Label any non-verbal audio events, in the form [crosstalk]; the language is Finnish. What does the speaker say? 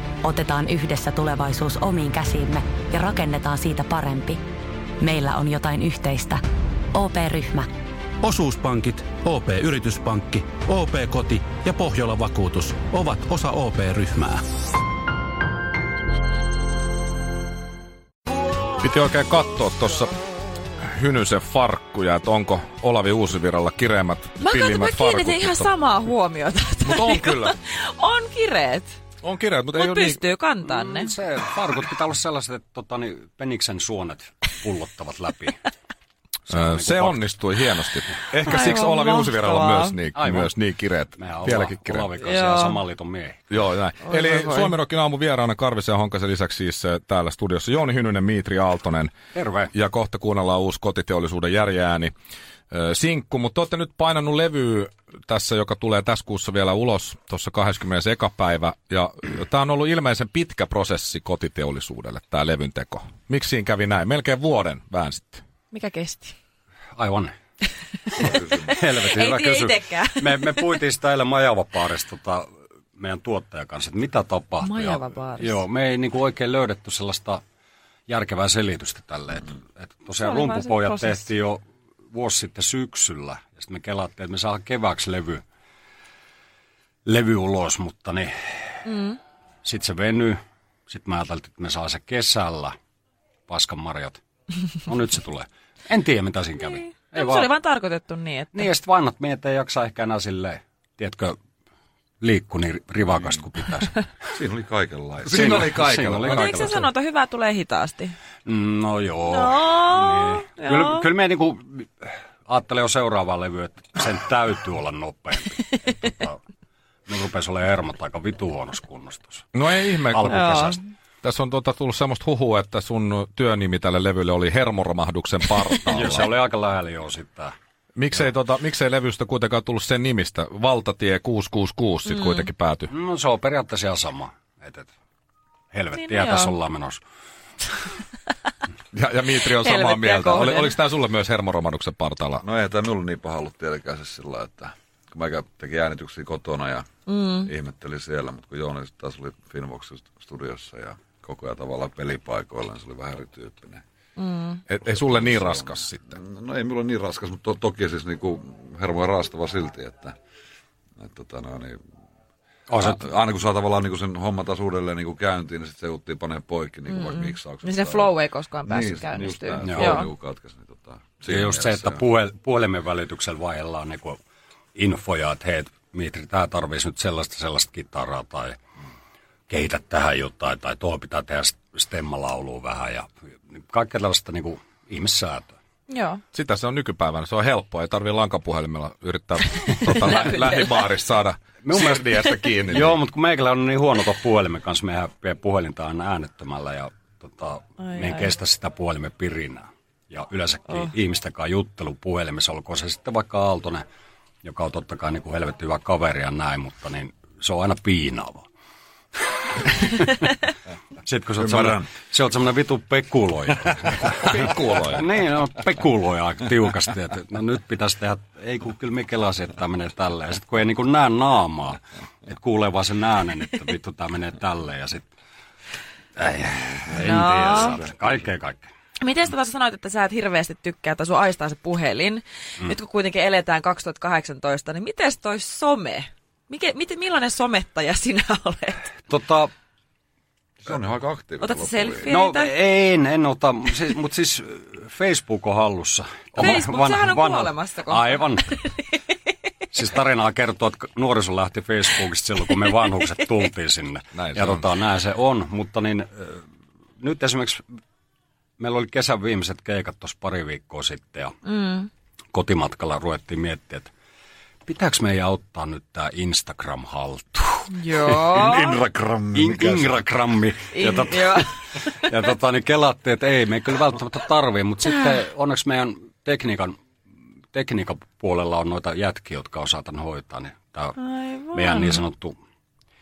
Otetaan yhdessä tulevaisuus omiin käsiimme ja rakennetaan siitä parempi. Meillä on jotain yhteistä. OP-ryhmä. Osuuspankit, OP-yrityspankki, OP-koti ja Pohjola Vakuutus ovat osa OP-ryhmää. Piti oikein katsoa tuossa Hynysen farkkuja, että onko Olavi Uusivirralla kireemmät, Mä, katson, mä pillimmät farkut. kiinnitin ihan mutta- samaa huomiota. Mut on kyllä. [laughs] on kireet, On kireet, mutta ei mutta ole niin. pystyy kantaa ne. Se farkut pitää olla sellaiset, että tota, niin, peniksen suonet pullottavat läpi. Ö, niinku Se fakta. onnistui hienosti. Ehkä Aivan siksi Olavi Uusivirralla mahtavaa. myös niin, Aivan. myös niin kireet. Mehän Vieläkin ollaan kireet. Olavikan ihan Joo. saman liiton miehiä. Joo, näin. Oi, Eli voi, voi. Suomirokin aamu vieraana Karvisen ja Honkasen lisäksi siis eh, täällä studiossa Jooni Hynynen, Miitri Aaltonen. Terve. Ja kohta kuunnellaan uusi kotiteollisuuden järjääni. Ö, Sinkku, mutta olette nyt painannut levyä tässä, joka tulee tässä kuussa vielä ulos, tuossa 21. päivä. Ja tämä on ollut ilmeisen pitkä prosessi kotiteollisuudelle, tämä levyn teko. Miksi siinä kävi näin? Melkein vuoden väänsitte. Mikä kesti? [laughs] Aivan. Helvetin Ei hyvä tiedä kysymys. itekään. Me, me puitiin sitä eilen Majavapaarissa tota, meidän tuottajan kanssa, että mitä tapahtui. Majavabaarissa. Ja- Joo, me ei niinku oikein löydetty sellaista järkevää selitystä tälle. Et, et tosiaan Mm. Se oli vaan se rumpupojat prosessi. tehtiin jo vuosi sitten syksyllä, ja sitten me kelattiin, että me saadaan kevääksi levy, levy ulos, mutta niin, mm. sitten se venyy. Sitten mä ajattelin, että me saa se kesällä, paskan marjat. No nyt se tulee. En tiedä, mitä siinä kävi. Ei Ei Niin. No, se oli vaan tarkoitettu niin, että... niin, ja sitten vanhat miehet ei jaksa ehkä enää silleen, tiedätkö, liikku niin rivakasta kuin [laughs] pitäisi. Siinä oli kaikenlaista. Siinä- Siinä oli siinä oli kaikenlaista. Mutta eikö se sano, että hyvää tulee hitaasti? Mm, No joo. No, niin. Kyllä, kyllä me niinku, ajattelee jo seuraavaa levyä, että sen täytyy olla nopeampi. Et tota, Mun rupesi olemaan hermot aika vitu huonossa kunnostossa. No ei ihme, kun Alkukesästä. tässä on tuota tullut semmoista huhua, että sun työnimi tälle levylle oli hermoromahduksen [laughs] Joo, se partaalla. oli aika lähellä jo sitä. miksei, tota, miksei levystä kuitenkaan tullut sen nimistä? Valtatie 666 Mm. sitten kuitenkin päätyi. No se on periaatteessa ihan sama. Et, et, helvettiä, Niin, no tässä joo. ollaan menossa. Ja, ja Miitri on samaa Helvettiä mieltä. Oli, kohden. oliko tämä sulle myös hermoromahduksen partaalla? No ei tämä minulla niin paha ollut tietenkään se sillä lailla, että kun mä kä- tekin äänityksiä kotona ja mm. ihmettelin siellä, mutta kun Jooni sit taas oli Finvoxin st- studiossa ja koko ajan tavallaan pelipaikoilla, niin se oli vähän erityyppinen. Ei, ei sulle niin raskas sitten. No, no ei minulla niin raskas, mutta to, toki siis niinku hermoja raastava silti, että, että tota no, niin, On No. se, a, aina kun saa tavallaan niinku sen homman taas uudelleen niinku käyntiin, niin sitten se juttiin panee poikki niinku mm. vaikka miksauksesta. Niin se flow ei koskaan päässyt käynnistyä. Niin, just Joo. tää, niinku katkes, niin tota, ja siinä just se, mielessä että puhe, puhelimen välityksellä vaihdellaan niinku infoja, että hei, Mitri, tämä tarvitsisi nyt sellaista, sellaista kitaraa tai kehitä tähän jotain, tai tuohon pitää tehdä stemmalaulua vähän ja kaikkea tällaista niinku ihmissäätöä. Joo. Sitä se on nykypäivänä. Se on helppoa. Ei tarvitse lankapuhelimella [laughs] yrittää tota, lä- lähibaarissa saada Minun mielestä- sirdiästä kiinni. Joo, mutta kun meikällä on niin huono tuo puhelimen kanssa, mehän vie puhelinta aina äänettömällä ja tota, me ei kestä sitä puhelimen pirinää. Ja yleensäkin oh. ihmisten kanssa juttelu puhelimessa, olkoon se sitten vaikka Aaltonen, joka on totta kai niin kuin helvetti hyvä kaveri ja näin, mutta niin se on aina piinaava. sitten kun sä oot Ymmärrän. semmoinen, se on semmoinen vitu pekuloija. [laughs] Pikkuoloja. niin, no, pekuloja aika tiukasti, että no nyt pitäisi tehdä, ei kun kyllä me kelasin, että tämä menee tälleen. Sitten kun ei niin kuin näe naamaa, että kuulee vaan sen äänen, että vittu tämä menee tälleen ja sitten, ei, en No. tiedä, saatana. kaikkea kaikkea. Miten sä taas sanoit, että sä et hirveästi tykkää, että sun aistaa se puhelin? Mm. Nyt kun kuitenkin eletään 2018, niin miten toi some? Mikä, mit, millainen somettaja sinä olet? Tota, Se on ihan aika aktiivinen. Otat sä loppujen selfie? no Pientä. en, en ota, siis, mutta siis Facebook on hallussa. Facebook, sehän on kuolemassa kohta. Aivan. Siis tarinaa kertoo, että nuoriso lähti Facebookista silloin, kun me vanhukset tultiin sinne. Näin se ja on. tota, näin se on, mutta niin, ö, nyt esimerkiksi meillä oli kesän viimeiset keikat tuossa pari viikkoa sitten ja mm. kotimatkalla ruvettiin miettiä, että pitääkö meidän ottaa nyt tämä Instagram haltuun. Joo. Inragram. In- Ingrammi. Ja tota, Joo. [laughs] ja tota, niin kelattiin, että ei, me ei kyllä välttämättä tarvii, Ah. mutta sitten onneksi meidän tekniikan, tekniikan puolella on noita jätkiä, jotka on saatan hoitaa, niin tämä Aivan. meidän niin sanottu